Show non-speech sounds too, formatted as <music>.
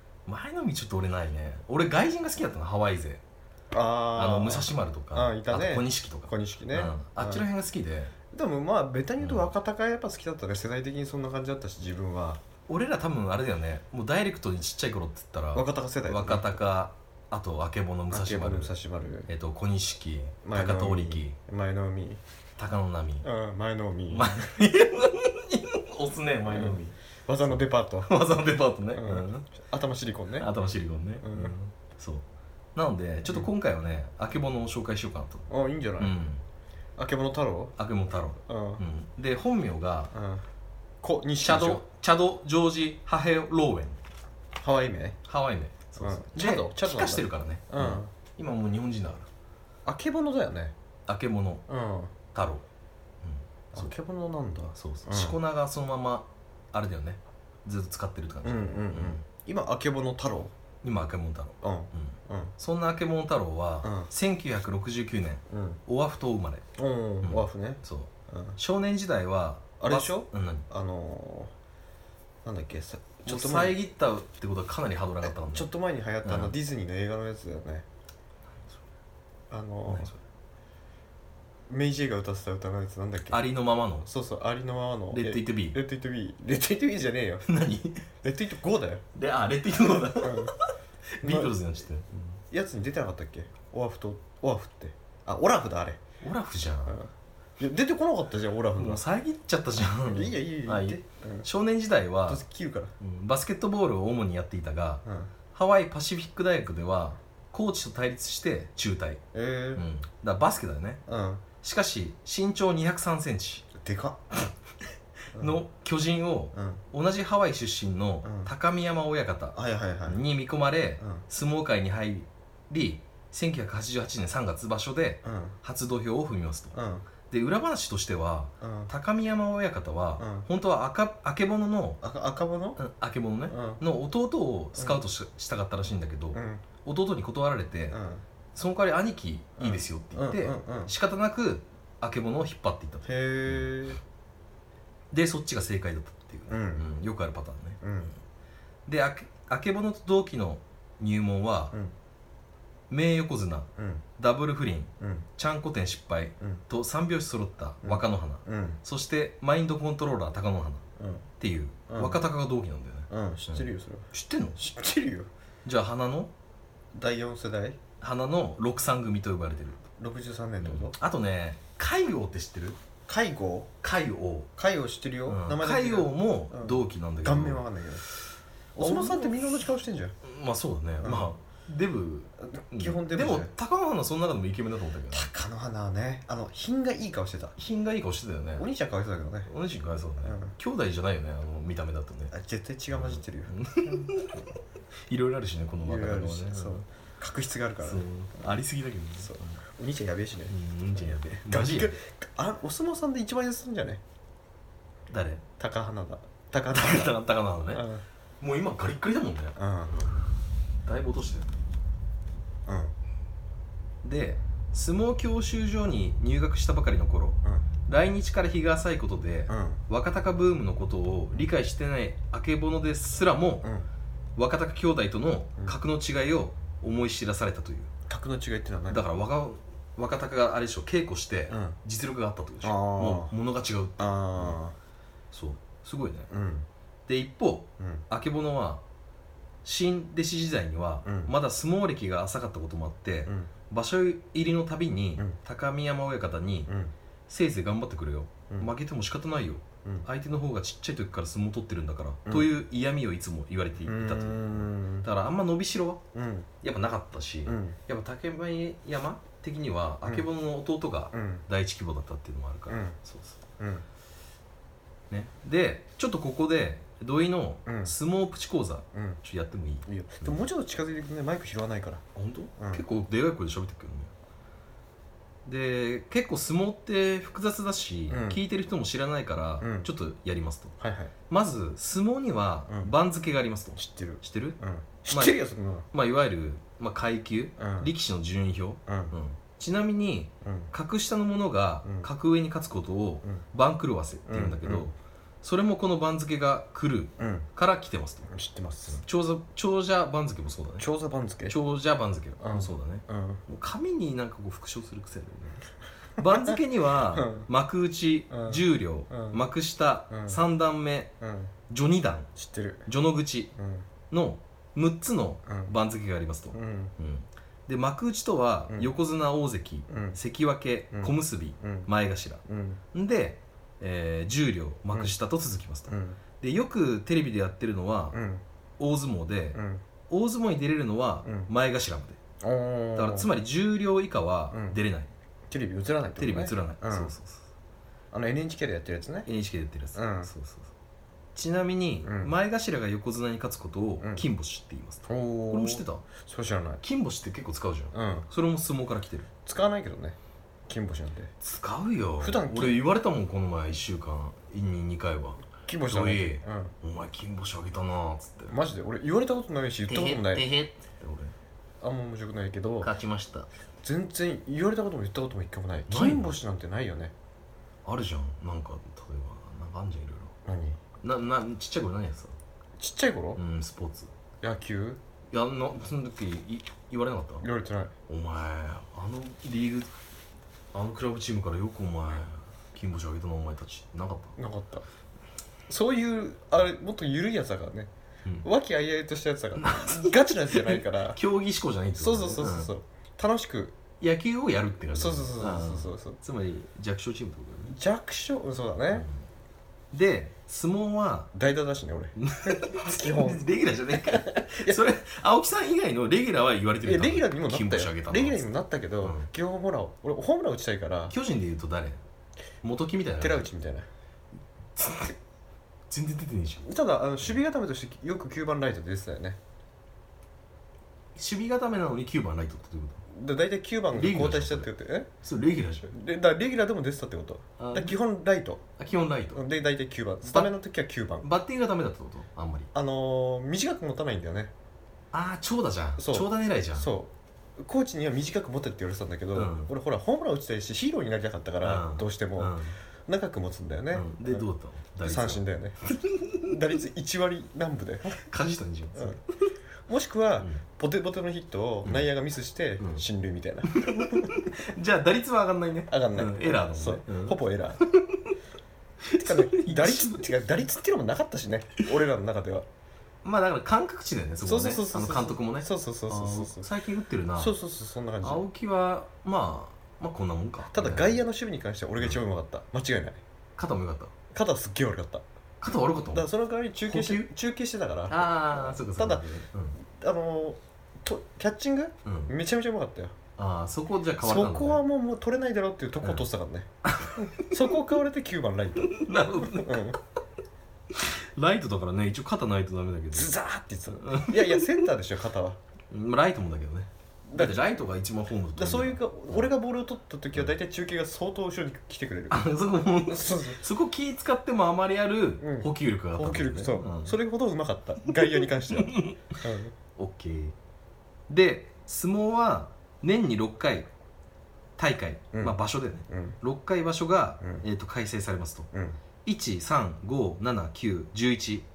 前のみちょっと俺ないね俺外人が好きだったのハワイ勢あああの武蔵丸とかあいたねと小錦とか小錦ね、うんあっちの辺が好きで、うんでもまあベタに言うと若隆がやっぱ好きだったね世代的にそんな感じだったし自分は俺ら多分あれだよねもうダイレクトにちっちゃい頃って言ったら若隆世代だね若隆あとあけぼの武武蔵蔵丸丸武蔵丸えっと小錦前高の遠海力前の海高野波 <laughs> うん前の海前押すね前の海技のデパート技のデパートね、うん頭シリコンね頭シリコンね、うんそうなのでちょっと今回はね、あけぼのを紹介しようかなと、あいいんじゃない、うんあけぼの太郎あけぼの太郎、うんうんうん、で本名がこ日チャドチャドジョージ・ハヘローウェンハワイ名ハワイ名そうそう、うんチャドでチャド帰なんだ化してるからね、うん、今もう日本人だかあけぼのだよねらあけぼのうんあ太郎、うん、そうけぼのなんだそうそう、うんしこ名がそのままあれだよねずっと使ってるって感うじ、んうんうん今あけぼの太郎今あけぼの太郎、うんうん、うそんなあけぼの太郎は、うん1969年んオアフ島生まれうんうんうんワーフねそううん少年時代はあれでしょバスうん何あのーなんだっけさちょっと前遮ったってことはかなりハードル上がったもんねちょっと前に流行ったあうのんディズニーの映画のやつだよねあの何それメイジェイが歌ってた歌のやつなんだっけありのままのそうそうありのままのレッド・イえット・ビーレッドイットビーレッドイットビーじゃねえよ何レッドイットゴーだよであレッド・イット・ビーだうんビートルズになっちゃってやつに出てなかったっけオアフとオアフってあオラフだあれ、オラフじゃんいや出てこなかったじゃんオラフもうが、遮っちゃったじゃんいいよいいよあ言いっいてうん少年時代どはうせ切るからうんバスケットボールを主にやっていたがうんハワイパシフィック大学ではコーチと対立して中退、えうーん、だからバスケだよねうん、しかし身長2 0 3センチでかっ <laughs> の巨人をうん、うん、同じハワイ出身のうん高見山親方はいはいはい、に見込まれうん相撲界に入り1988年3月場所でうん初土俵を踏みますとうんで裏話としてはうん高見山親方うはん本当は赤あけぼのの赤赤羽のうんあけぼのねうんの弟をスカウトし,、したかったらしいんだけど、うん弟に断られて、うんその代わり兄貴いいですよって言って、うんうんうんへ仕方なくあけぼのを引っ張っていったとえでそっちが正解だったっていう、うんうんよくあるパターンねうんであけあけぼのと同期の入門は、うん名横綱うんダブル不倫うんちゃんこ店失敗うんと三拍子揃った若野花、うんそしてマインドコントローラー高野花っていう、うん若隆が同期なんだよねうんうん知ってるよそれは知ってんの知ってるよじゃあ花の第4世代花の六三組と呼ばれてる63年ってことあとね海王って知ってる海王海王、海王知ってるよ、うん名前だけ海王も同期なんだけど、顔面わかんないけどお相撲さんってみんな同じ顔してんじゃんまあそうだね、うんまあデブ基本でデブじゃんも高野花はその中でもイケメンだと思ったけどね貴乃花はねあの品がいい顔してた品がいい顔してたよねお兄ちゃんかわいそうだけどねお姉ちゃんかわいそうだね、うん兄弟じゃないよねあの見た目だとねあ絶対血が混じってるよいろいろあるしねこのいろい若ろあ者るねしそう確執があるからそうねありすぎだけどねそうお兄ちゃんやべえしねうんうんじゃやべえガマキジがあお相撲さんで一番痩せたんじゃね誰貴花だ貴花高野花だねもう今ガリッガリだもんねうんだいぶ落としてるうんで相撲教習所に入学したばかりの頃来日から日が浅いことで、うん若隆ブームのことを理解してないあけぼのですらも、うん若隆兄弟との格の違いを思い知らされたという、格の違いってのは何だから若若隆があれでしょ稽古してうんあ実力があったってことでしょ、あーもう物が違うあそうすごいねーうんで一方うんあけぼのは新弟子時代には、うんまだ相撲歴が浅かったこともあって、うん場所入りのたびに、うん高見山親方に、うんせいぜい頑張ってくれよ、うん負けても仕方ないようん相手の方がちっちゃい時から相撲取ってるんだから、うんという嫌味をいつも言われていたといううーんだからあんま伸びしろはうんやっぱなかったし、うんやっぱ竹前山的にはうんあけぼのの弟がうん第一希望だったっていうのもあるから、うんそうそううんねでちょっとここで土井のうん相撲プチ講座ちょうんっとやってもいいいいよでももうちょっと近づいてくとねマイク拾わないから本当、うん結構でかい声で喋ってるけどねで結構相撲って複雑だし、うん聞いてる人も知らないから、うんちょっとやりますとはいはいまず相撲にはうん番付がありますと、知ってる知ってる、うん知まっあてるよそんなのまあ、いわゆる、まあ、階級、うん力士の順位表、うんうんうんちなみに格下の者がうん格上に勝つことをうん番狂わせって言うんだけど、うんうんそれもこの番付が来るうんから来てますと知ってます長者長者番付もそうだね調査番付長者番付もそうだね、うんもう紙になんかこう復唱する癖あるよね番付にはう幕内うん十両、うん幕下、うん三段目うん序二段知ってる序の口うんの6つのうん番付がありますと、うんうんで幕内とはうん横綱大関、うん関脇うん小結び、うん前頭うんで、えー、10両幕下と続きますと、うんでよくテレビでやってるのはうん大相撲でうん大相撲に出れるのはうん前頭までおーだからつまり10両以下は出れないテレビ映らないってテレビ映ないらないうんそうそうそうあの NHK でやってるやつね NHK でやってるやつ、うんそうそうそうちなみにうん前頭が横綱に勝つことをうん金星って言います、おおこれも知ってたたそれ知らない金星って結構使うじゃんうんそれも相撲から来てる使わないけどね金星なんて使うよ普段金俺言われたもんこの前1週間に2回は金星なんてど「お前金星あげたな」っつってうんマジで俺言われたことないし言ったこともないへっつって俺あんま面白くないけどちました全然言われたことも言ったことも一回もないない金星なんてないよねあるじゃんなんか例えばなんかあんじゃんいろい何ろななちっちゃい頃何やつちっちゃい頃うんスポーツ野球いやなその時い言われなかった言われてないお前あのリーグあのクラブチームからよくお前金星あげたなお前たちなかっなかったそういうあれもっと緩いやつだからねた、うん和気あいあいとしたやつだからガチなやつじゃない <laughs> から競技志向じゃないってこそとうだそねうそうそうそう楽しくうん野球をやるって感じそうそうそうそうそううそうつまり弱小チームってことだよね弱小うんそうだねで相撲は代打だしね俺基本レギュラーじゃね <laughs> えかよそれ青木さん以外のレギュラーは言われているやよレギュラーにもな金っ星たあげたなよレギュラーにもなったけうどん基本ほら俺ホームラン打ちたいから巨人で言うと誰元木みたいな寺内みたいな全然出てねえじゃんただあの守備固めとしてよく9番ライトで出てたよね守備固めなのに9番ライトってどういうことだ大体9番がレギュラ交ー代でししょたって言ってえそれレギュラーじゃんでだからレギュラーでも出てたってことあだから基本ライトあ基本ライト、で大体9番スタメンの時は9番バッティングがダメだったってことあんまりあのー、短く持たないんだよねああ長打じゃんそう長打狙いじゃんそうコーチには短く持てって言われてたんだけど、うん俺ほらホームラン打ちたいしヒーローになりたかったから、うんどうしても、ん長く持つんだよね、うんでどうだったの打率は三振だよね打率1割南部で、梶谷じゃんうんもしくは、うんボテボテのヒットをうん内野がミスしてうん進塁みたいな、じゃあ打率は上がんないね上がんない、うんエラーだもんねそう、うんほぼエラーて <laughs> かね打率てか打率っていうのもなかったしね俺らの中ではまあだから感覚値だよねそこそうはそうねそうそあうの監督もねそうそうそうそうそうあー最近打ってるなそうそうそうそんな感じ青木はまあまあこんなもんかただ外野の守備に関しては俺が一番うまかった間違いない肩もよかった肩はすっげえ悪かっただ肩悪かったもんからその代わり中継し捕て中継してたからああそうかそうかただあのーとキャッチングうん、うん、めちゃめちゃうまかったよああそこじゃ変わったそんだねこはもうもう取れないだろうっていうとこを取ってたから <laughs> ね、そこを買われて9番ライト、うなるほどねん、ライトだからね一応肩ないとダメだけどズザーって言ってたいやいやセンターでしょ肩はまあライトもだけどねだっだっててライトが一番ホームだそういうか俺がボールを取った時は大体中継が相当後ろに来てくれるあそこもそうそうそこ気使ってもあまりあうるん補給力があった補給力そう、それれほどうまかった外野に関 <laughs> しては、うん、 OK で相撲は年に6回大会、うんまあ場所でねうん6回場所が、うんえー、と開催されますとうん1357911